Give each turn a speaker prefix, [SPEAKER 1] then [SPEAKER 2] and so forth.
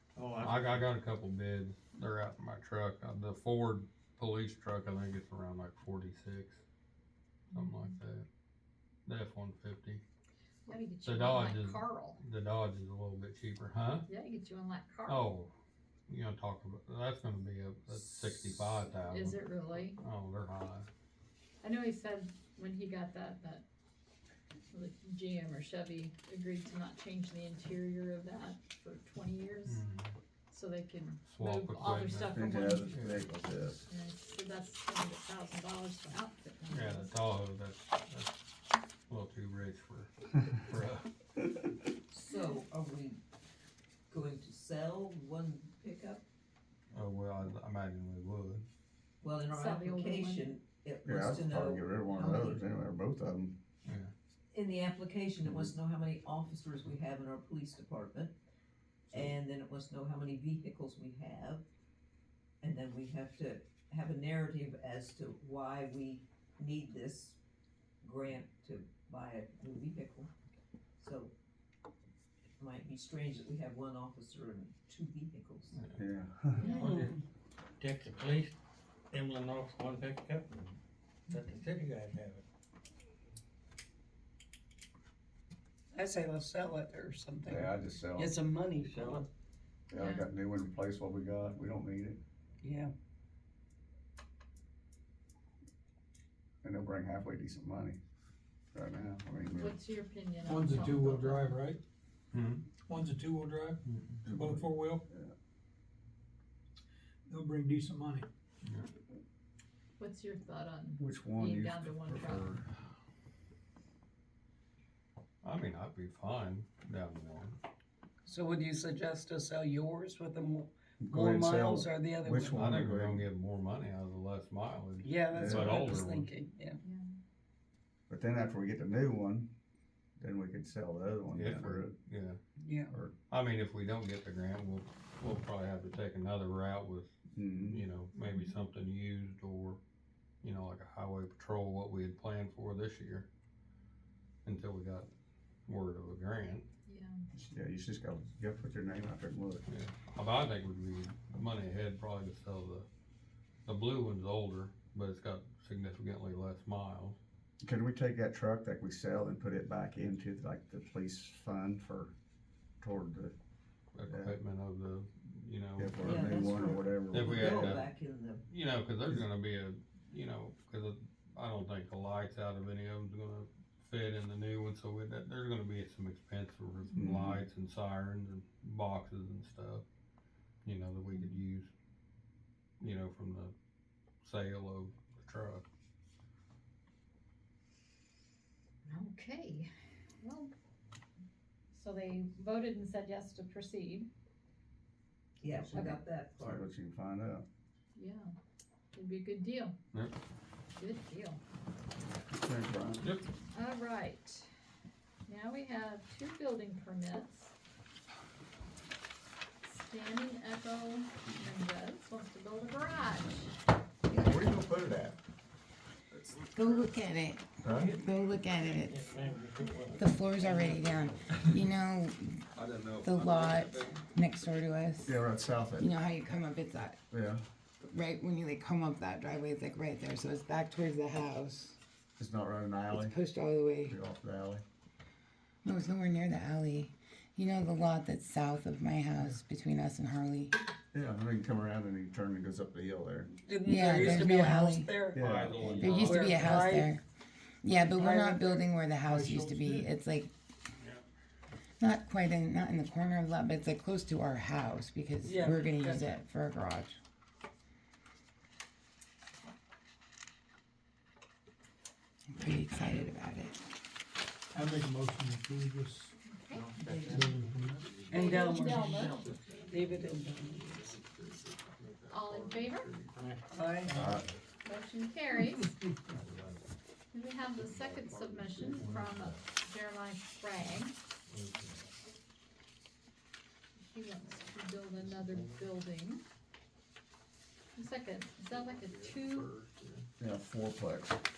[SPEAKER 1] Oh,
[SPEAKER 2] I,
[SPEAKER 1] I,
[SPEAKER 2] I got a couple bids, they're out in my truck, Uh, the Ford police truck, I think it's around like forty-six, something like
[SPEAKER 3] Mm-hmm.
[SPEAKER 2] that. The F one fifty,
[SPEAKER 3] Let me get
[SPEAKER 2] The
[SPEAKER 3] you one
[SPEAKER 2] Dodge
[SPEAKER 3] like
[SPEAKER 2] is-
[SPEAKER 3] Carl.
[SPEAKER 2] the Dodge is a little bit cheaper, huh?
[SPEAKER 3] Let me get you one like Carl.
[SPEAKER 2] Oh, you gonna talk about, that's gonna be up at sixty-five
[SPEAKER 3] Is
[SPEAKER 2] thousand.
[SPEAKER 3] it really?
[SPEAKER 2] Oh, they're high,
[SPEAKER 3] I know he said when he got that, that the GM or Chevy agreed to not change the interior of that for twenty years,
[SPEAKER 2] Mhm.
[SPEAKER 3] so they can
[SPEAKER 2] swap
[SPEAKER 3] move all their
[SPEAKER 2] equipment.
[SPEAKER 3] stuff from
[SPEAKER 4] Into
[SPEAKER 3] one.
[SPEAKER 4] other vehicles, yes.
[SPEAKER 3] And so that's gonna be a thousand dollars for outfit. and
[SPEAKER 2] Yeah,
[SPEAKER 3] things.
[SPEAKER 2] the Tahoe, that's, that's a little too rich for, for, us.
[SPEAKER 5] So are we going to sell one pickup?
[SPEAKER 2] oh, well, I- I imagine we would.
[SPEAKER 5] Well, in our
[SPEAKER 3] Sell the old one.
[SPEAKER 5] application, it
[SPEAKER 4] Yeah,
[SPEAKER 5] wants to
[SPEAKER 4] I'd probably
[SPEAKER 5] know,
[SPEAKER 4] get rid of one of
[SPEAKER 5] how many-
[SPEAKER 4] those, anyway, or both of them.
[SPEAKER 5] in the application, it wants to know how many officers we have in our police department. And then it wants to know how many vehicles we have. And then we have to have a narrative as to why we need this grant to buy a new vehicle. So it might be strange that we have one officer and two vehicles.
[SPEAKER 4] Yeah.
[SPEAKER 1] would
[SPEAKER 3] Hmm.
[SPEAKER 1] take the police, Emlyn off one pickup, and let the city guys have it.
[SPEAKER 6] I say let's sell it or something.
[SPEAKER 4] Yeah, I just sell
[SPEAKER 6] Get
[SPEAKER 4] it.
[SPEAKER 6] some money
[SPEAKER 1] Sell
[SPEAKER 6] for it.
[SPEAKER 4] Yeah, I got new and replace what we got. We don't need it.
[SPEAKER 6] Yeah,
[SPEAKER 4] And they'll bring halfway decent money right now. I mean, we're-
[SPEAKER 3] What's your opinion on?
[SPEAKER 7] One's a
[SPEAKER 3] something
[SPEAKER 7] two-wheel
[SPEAKER 3] about-
[SPEAKER 7] drive, right?
[SPEAKER 2] Hmm.
[SPEAKER 7] One's a two-wheel drive, one four-wheel?
[SPEAKER 4] Yeah.
[SPEAKER 7] They'll bring decent money.
[SPEAKER 3] What's your thought on
[SPEAKER 4] Which one
[SPEAKER 3] being
[SPEAKER 4] you
[SPEAKER 3] down to one truck?
[SPEAKER 4] prefer?
[SPEAKER 2] I mean, I'd be fine down one.
[SPEAKER 6] so would you suggest to sell yours with the mo-
[SPEAKER 4] Go ahead
[SPEAKER 6] more
[SPEAKER 4] and sell
[SPEAKER 6] miles
[SPEAKER 4] it.
[SPEAKER 6] or the other
[SPEAKER 4] Which
[SPEAKER 6] one?
[SPEAKER 2] I
[SPEAKER 4] one?
[SPEAKER 2] think
[SPEAKER 4] go
[SPEAKER 2] we're
[SPEAKER 4] ahead
[SPEAKER 2] gonna
[SPEAKER 4] and-
[SPEAKER 2] get more money out of the less mileage.
[SPEAKER 6] Yeah, that's
[SPEAKER 4] Yeah.
[SPEAKER 6] what I was
[SPEAKER 2] Older one.
[SPEAKER 6] thinking, yeah.
[SPEAKER 3] Yeah.
[SPEAKER 4] But then after we get the new one, then we could sell the other one.
[SPEAKER 2] If
[SPEAKER 4] for
[SPEAKER 2] we're,
[SPEAKER 4] it.
[SPEAKER 2] yeah,
[SPEAKER 6] Yeah,
[SPEAKER 2] I mean, if we don't get the grant, we'll, we'll probably have to take another route with,
[SPEAKER 4] Mhm.
[SPEAKER 2] you know, maybe something used or, you know, like a highway patrol, what we had planned for this year. Until we got word of a grant,
[SPEAKER 3] Yeah,
[SPEAKER 4] Yeah, you just gotta, you gotta put your name out there and look.
[SPEAKER 2] but I think would be money ahead probably to sell the, the blue one's older, but it's got significantly less miles.
[SPEAKER 4] Can we take that truck that we sell and put it back into like the police fund for, toward the,
[SPEAKER 2] Equipment of the, you know.
[SPEAKER 4] yeah, for
[SPEAKER 5] Yeah,
[SPEAKER 4] a new
[SPEAKER 5] that's
[SPEAKER 4] one or
[SPEAKER 5] right.
[SPEAKER 4] whatever?
[SPEAKER 2] If we
[SPEAKER 4] Yeah.
[SPEAKER 2] had
[SPEAKER 5] Bill
[SPEAKER 2] that.
[SPEAKER 5] back in the
[SPEAKER 2] You know, because there's gonna be a, you know, because I don't think the lights out of any of them's gonna fit in the new one, so with that, there's gonna be some expense for
[SPEAKER 4] Mhm.
[SPEAKER 2] some lights and sirens and boxes and stuff, you know, that we could use, you know, from the sale of the truck.
[SPEAKER 3] okay, well, so they voted and said yes to proceed,
[SPEAKER 5] Yeah,
[SPEAKER 4] So
[SPEAKER 5] I
[SPEAKER 4] you-
[SPEAKER 5] got that
[SPEAKER 4] See
[SPEAKER 5] part.
[SPEAKER 4] what you can find out.
[SPEAKER 3] yeah, it'd be a good deal.
[SPEAKER 2] Yep.
[SPEAKER 3] Good deal,
[SPEAKER 4] Thanks, Brian.
[SPEAKER 3] all right, now we have two building permits. Standing Echo Mendez wants to build a garage.
[SPEAKER 4] Where you gonna put it at?
[SPEAKER 8] Go look at it.
[SPEAKER 4] Huh?
[SPEAKER 8] Go look at it. It's,
[SPEAKER 1] Yes, ma'am, you took one.
[SPEAKER 8] the floor's already down. You know,
[SPEAKER 2] I didn't know.
[SPEAKER 8] the lot next door to us.
[SPEAKER 4] Yeah, right south of
[SPEAKER 8] You
[SPEAKER 4] it,
[SPEAKER 8] know how you come up? It's that
[SPEAKER 4] yeah.
[SPEAKER 8] right when you like come up that driveway. It's like right there. So it's back towards the house.
[SPEAKER 4] It's not right in the alley,
[SPEAKER 8] It's pushed all the way.
[SPEAKER 4] Be off the alley.
[SPEAKER 8] No, it's nowhere near the alley. You know the lot that's south of my house between us and Harley.
[SPEAKER 4] Yeah, and then you come around and you turn and it goes up the hill there.
[SPEAKER 6] didn't
[SPEAKER 8] Yeah,
[SPEAKER 6] there used
[SPEAKER 8] there's
[SPEAKER 6] to be
[SPEAKER 8] no
[SPEAKER 6] a house
[SPEAKER 8] alley.
[SPEAKER 6] there?
[SPEAKER 4] Yeah.
[SPEAKER 8] There used to be a house there. Yeah, but we're
[SPEAKER 6] Private.
[SPEAKER 8] not building where the house used to be. It's like not quite in not in the corner of the lot, but it's like close to our house because
[SPEAKER 6] Yeah,
[SPEAKER 8] we're gonna
[SPEAKER 6] yeah.
[SPEAKER 8] use it for a garage. I'm pretty excited about it.
[SPEAKER 7] I make a motion to approve this. building permit.
[SPEAKER 6] And Delmer,
[SPEAKER 3] Delmer,
[SPEAKER 6] David and Delmer.
[SPEAKER 3] all in favor?
[SPEAKER 6] Aye.
[SPEAKER 3] Motion carries. Then we have the second submission from Jeremiah Sprague. He wants to build another building. It's like a, is that like a two,
[SPEAKER 4] Yeah, fourplex.